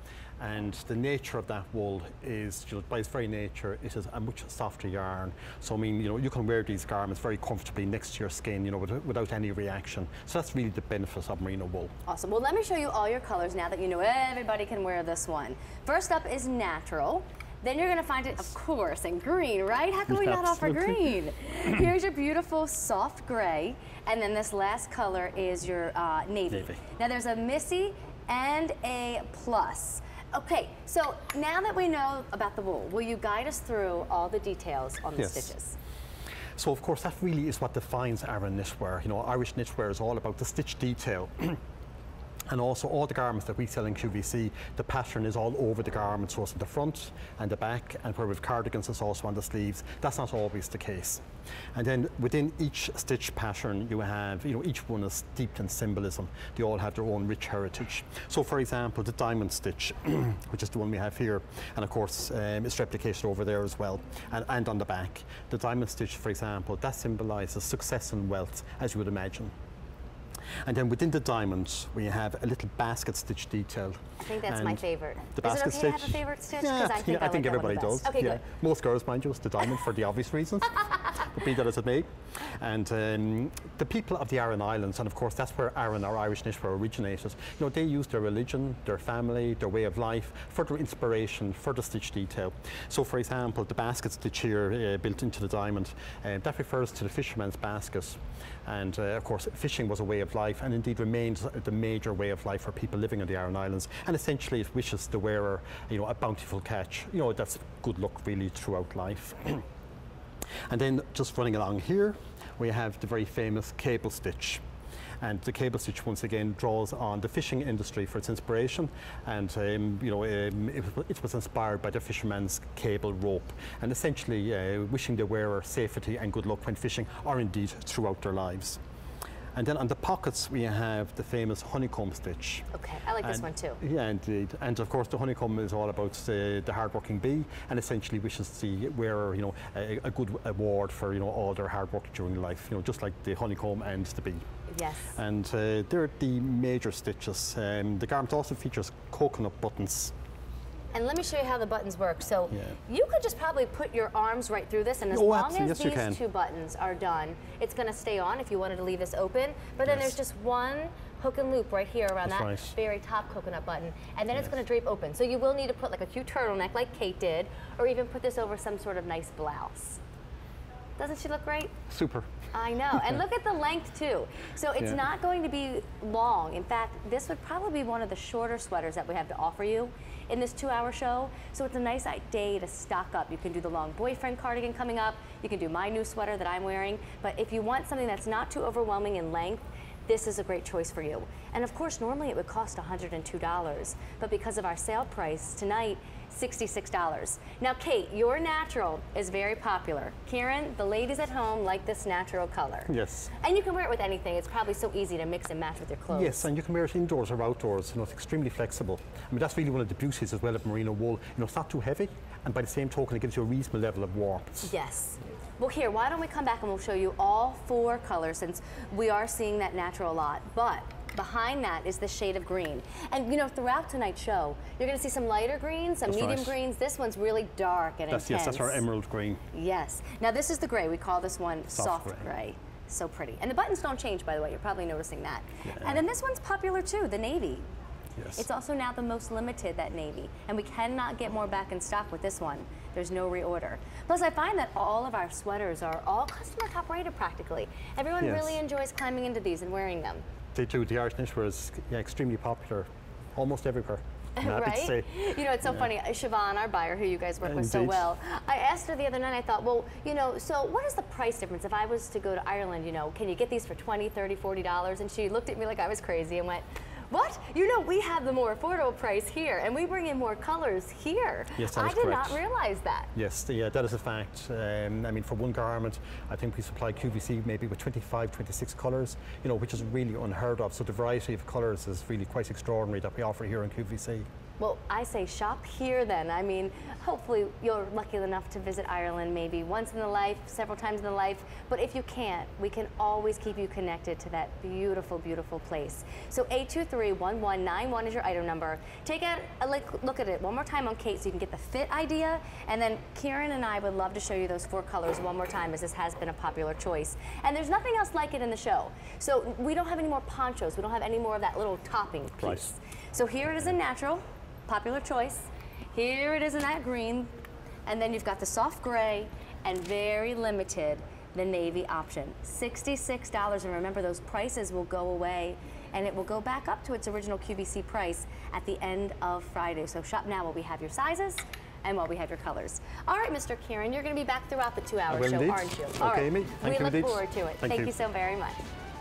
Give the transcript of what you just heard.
And the nature of that wool is, you know, by its very nature, it is a much softer yarn. So I mean, you know, you can wear these garments very comfortably next to your skin, you know, without, without any reaction. So that's really the benefit of merino wool. Awesome. Well, let me show you all your colors now that you know everybody can wear this one. First up is natural. Then you're going to find it, of course, in green, right? How can we not offer green? Here's your beautiful soft gray. And then this last color is your uh, navy. Navy. Now there's a Missy and a plus. Okay, so now that we know about the wool, will you guide us through all the details on the Yes. stitches? So of course that really is what defines Aran knitwear. You know, Irish knitwear is all about the stitch detail. And also all the garments that we sell in QVC, the pattern is all over the garment, so it's in the front and the back, and where we've cardigans it's also on the sleeves. That's not always the case. And then within each stitch pattern you have, you know, each one is steeped in symbolism. They all have their own rich heritage. So for example, the diamond stitch, which is the one we have here, and of course um, it's replicated over there as well, and, and on the back. The diamond stitch, for example, that symbolises success and wealth, as you would imagine. And then within the diamonds, we have a little basket stitch detail. I think that's my favorite. The Is it basket okay stitch. to have a favorite stitch? Yeah, I think yeah, I I think that one the everybody does. Okay, yeah. good. Most girls, mind you, it's the diamond for the obvious reasons. be that as it may. And um, the people of the Aran Islands, and of course that's where Aran, or Irish knitwear, originated, you know, they used their religion, their family, their way of life for their inspiration, for the stitch detail. So for example, the basket stitch here uh, built into the diamond, uh, that refers to the fisherman's basket. And uh, of course, fishing was a way of life and indeed remains the major way of life for people living on the Aran Islands. And essentially it wishes the wearer, you know, a bountiful catch. You know, that's good luck really throughout life. And then just running along here, we have the very famous cable stitch. And the cable stitch once again draws on the fishing industry for its inspiration, and um, you know um, it, was- it was inspired by the fisherman's cable rope, and essentially uh, wishing the wearer safety and good luck when fishing, or indeed throughout their lives. And then on the pockets we have the famous honeycomb stitch. Okay, I like this one too. Yeah, indeed. And of course, the honeycomb is all about uh, the hard-working bee, and essentially wishes the wearer, you know, a, a good award for you know all their hard work during life. You know, just like the honeycomb and the bee. Yes. And uh, they're the major stitches. Um, the garment also features coconut buttons. And let me show you how the buttons work. So Yeah. you could just probably put your arms right through this, and as Oh, long absolutely. as Yes, these two buttons are done, it's going to stay on if you wanted to leave this open. But then Yes. there's just one hook and loop right here around That's that right. very top coconut button, and then it's going to drape open. So you will need to put like a cute turtleneck like Kate did, or even put this over some sort of nice blouse. Doesn't she look great? Super. I know. And look at the length too. So it's Yeah. not going to be long. In fact, this would probably be one of the shorter sweaters that we have to offer you in this two hour show. So it's a nice day to stock up. You can do the long boyfriend cardigan coming up. You can do my new sweater that I'm wearing. But if you want something that's not too overwhelming in length, this is a great choice for you. And of course, normally it would cost $102, but because of our sale price tonight, $66. Now, Kate, your natural is very popular. Kieran, the ladies at home like this natural color. Yes. And you can wear it with anything. It's probably so easy to mix and match with your clothes. Yes, and you can wear it indoors or outdoors. You know, it's extremely flexible. I mean, that's really one of the beauties as well of merino wool. You know, it's not too heavy, and by the same token, it gives you a reasonable level of warmth. Yes. Well, here, why don't we come back and we'll show you all four colors since we are seeing that natural a lot. But behind that is the shade of green. And you know, throughout tonight's show, you're going to see some lighter greens, some That's medium right. greens. This one's really dark and That's, intense. yes, that's our emerald green. Yes. Now this is the gray. We call this one soft, Soft gray. gray. So pretty. And the buttons don't change, by the way. You're probably noticing that. Yeah. And then this one's popular too, the navy. Yes. It's also now the most limited, that navy. And we cannot get more back in stock with this one. There's no reorder. Plus, I find that all of our sweaters are all customer top rated practically. Everyone Yes. really enjoys climbing into these and wearing them. They do. The Irish knitwear is yeah, extremely popular, almost everywhere. Right? say. You know, it's so funny. Siobhan, our buyer, who you guys work with so well, I asked her the other night, I thought, well, you know, so what is the price difference if I was to go to Ireland, you know, can you get these for 20, 30, 40 dollars? And she looked at me like I was crazy and went, what? You know, we have the more affordable price here and we bring in more colors here. Yes, that I is did correct. not realize that. Yes, the, uh, that is a fact. Um, I mean, for one garment, I think we supply QVC maybe with 25, 26 colours, you know, which is really unheard of. So the variety of colours is really quite extraordinary that we offer here in QVC. Well, I say shop here then. I mean, hopefully you're lucky enough to visit Ireland maybe once in a life, several times in a life. But if you can't, we can always keep you connected to that beautiful, beautiful place. So 823-1191 is your item number. Take a, a look- at it one more time on Kate so you can get the fit idea. And then Kieran and I would love to show you those four colors one more time as this has been a popular choice. And there's nothing else like it in the show. So we don't have any more ponchos. We don't have any more of that little topping piece. Right. So here it is in natural, popular choice. Here it is in that green. And then you've got the soft gray and very limited, the navy option. $66. And remember, those prices will go away and it will go back up to its original QVC price at the end of Friday. So shop now while we have your sizes and while we have your colors. All right, Mr. Kieran, you're going to be back throughout the two-hour show, indeed. aren't you? Okay, All right. Amy. Thank we you look indeed. forward to it. Thank you you. so very much.